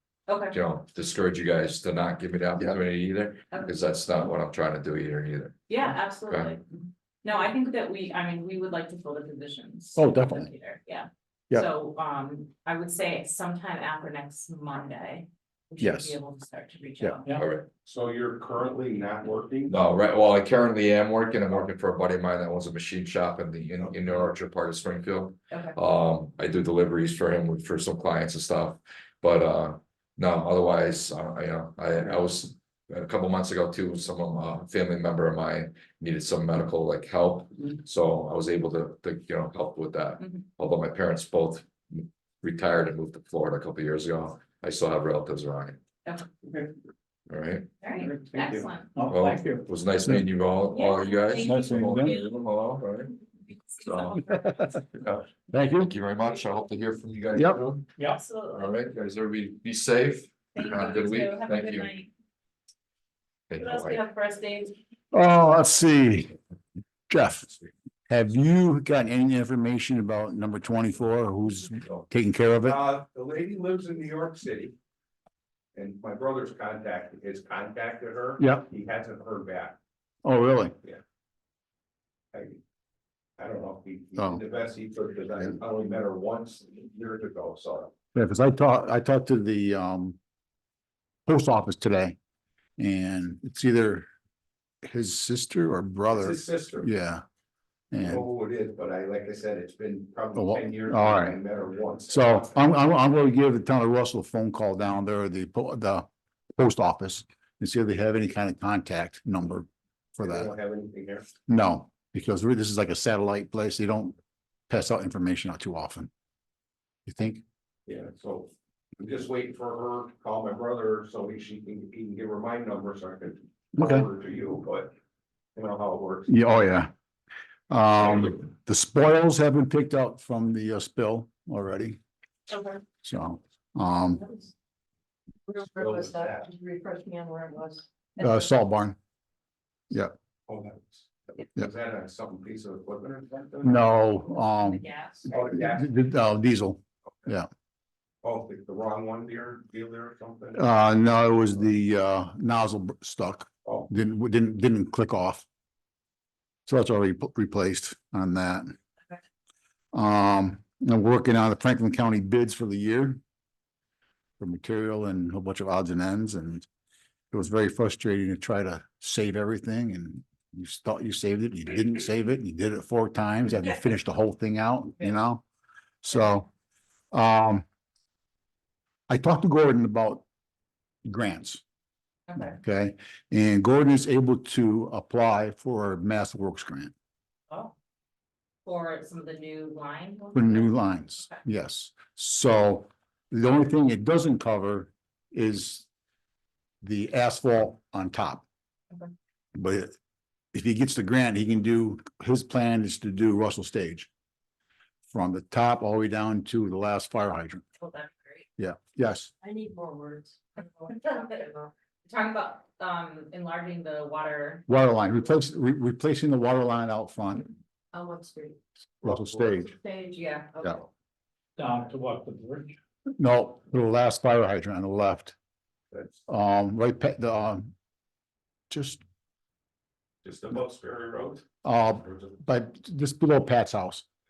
okay, you know, discourage you guys to not give me the opportunity either. Okay. Cause that's not what I'm trying to do either, either. yeah, absolutely. No, I think that we, I mean, we would like to fill the positions. Oh, definitely. Peter, Yeah. Yeah. So, um, I would say sometime after next Monday. we should Yes. Be able to start to reach Yeah. out. Yeah. All right. So you're currently not working? No, right, well, I currently am working, I'm working for a buddy of mine that owns a machine shop in the, in, in the orchard part of Springfield. Okay, Um, I do deliveries for him with, for some clients and stuff, but, uh, no, otherwise, uh, you know, I, I was. A couple months ago too, some of my family member of mine needed some medical like help, Mhm. so I was able to, to, you know, help with that. Mhm. Although my parents both retired and moved to Florida a couple years ago, I still have relatives around Okay. here. All right, all right, Thank you. excellent. well, thank it was nice meeting you all, all you guys. Yeah, thank you. All three of them, hello, all right. So, yeah, Thank you. Thank you very much. I hope to hear from you guys. Yep. soon. Absolutely. All right, guys, everybody be safe. Thank you. Have a good You week. too. Have a Thank good you. night. Thank What you. else we Bye. have for us, Dave? Oh, let's see. Jeff, have you gotten any information about number twenty-four, who's taking care of it? Uh, the lady lives in New York City. And my brother's contact, has contacted her. Yeah. He hasn't heard back. Oh, really? I I don't know if he, he Oh. did the best he could, because I only met her once years ago, so. Yeah, because I talked, I talked to the um. Post office today. And it's either his sister Oh. or It's brother, his sister. yeah. I don't And know who it is, but I, like I said, it's been Oh, well, probably ten years. all since I right. met her once. so I'm I'm I'm gonna give the town of Russell a phone call down there, the po- the post office. And see if they have any kind of contact number for They that. don't have anything here. No, because we're- this is like a satellite place. They don't pass out information out too often. You think? Yeah, so I'm just waiting for her to call my brother so he, she can, he can give her my number so I can. Okay. forward her To you, but you know how it works. Yeah, oh, yeah. Um, the spoils have been picked up from the uh, spill already, Okay. so, um, Where was that? uh, Just refresh me on where it was. uh, salt barn. Oh, that's- Yeah. Is that a something piece of equipment or something? No, um, Yes. Oh, yeah, d- d- uh, diesel. oh, the, the wrong one there, dealer or something? Uh, no, it was the, uh, nozzle b- stuck. Oh. Didn't, w- didn't, didn't click off. So that's already pl- replaced on that. Um, I'm working on the Franklin County bids for the year. For material and a whole bunch of odds and ends and it was very frustrating to try to save everything and you s- thought you saved it, you didn't save it, and you did it four times, and you finished the whole thing out, you know? So, um, I talked to Gordon about grants. Okay, Okay, and Gordon is able to apply for a Mass Works grant oh. For some of the new line. ones? for new lines, Okay. yes. So the only thing it doesn't cover is the asphalt on top. Okay. But if he gets the grant, he can do, his plan is to do Russell Stage from the top all the way down to the last fire hydrant. Oh, that's great. Yeah, yes, I need more words. I don't know what you're talking about. Talking about, um, enlarging the water, water line, replace, re- replacing the water line out front, On what street? Russell Stage. Stage, yeah. yeah, okay. Yeah. down to what the bridge. No, the last fire hydrant on the left. That's Um, right, pa- the, um. Just, just above Sperry Road. uh, Or just but just below Pat's house,